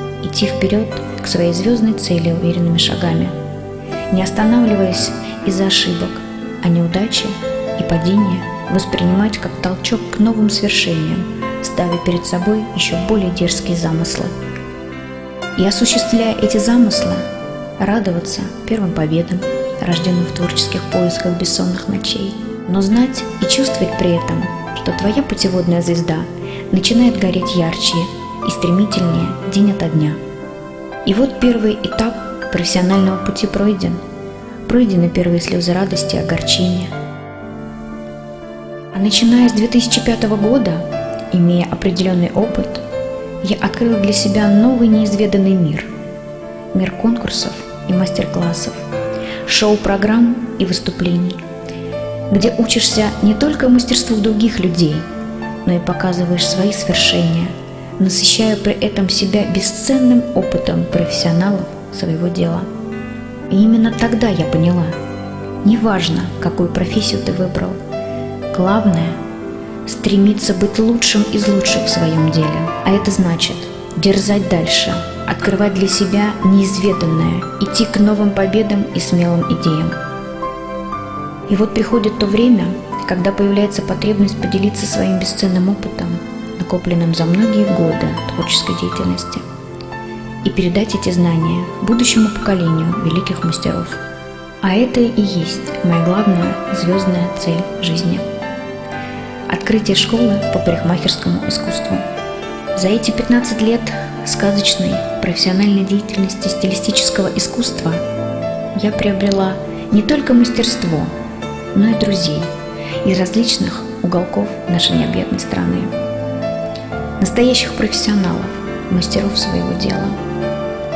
идти вперед к своей звездной цели уверенными шагами, не останавливаясь из-за ошибок, а неудачи и падения – воспринимать как толчок к новым свершениям, ставя перед собой еще более дерзкие замыслы. И осуществляя эти замыслы, радоваться первым победам, рожденным в творческих поисках бессонных ночей, но знать и чувствовать при этом, что твоя путеводная звезда начинает гореть ярче и стремительнее день ото дня. И вот первый этап профессионального пути пройден. Пройдены первые слезы радости и огорчения – начиная с 2005 года, имея определенный опыт, я открыл для себя новый неизведанный мир. Мир конкурсов и мастер-классов, шоу-программ и выступлений, где учишься не только мастерству других людей, но и показываешь свои свершения, насыщая при этом себя бесценным опытом профессионалов своего дела. И именно тогда я поняла, неважно, какую профессию ты выбрал – Главное – стремиться быть лучшим из лучших в своем деле. А это значит дерзать дальше, открывать для себя неизведанное, идти к новым победам и смелым идеям. И вот приходит то время, когда появляется потребность поделиться своим бесценным опытом, накопленным за многие годы творческой деятельности, и передать эти знания будущему поколению великих мастеров. А это и есть моя главная звездная цель жизни – открытие школы по парикмахерскому искусству. За эти 15 лет сказочной профессиональной деятельности стилистического искусства я приобрела не только мастерство, но и друзей из различных уголков нашей необъятной страны. Настоящих профессионалов, мастеров своего дела,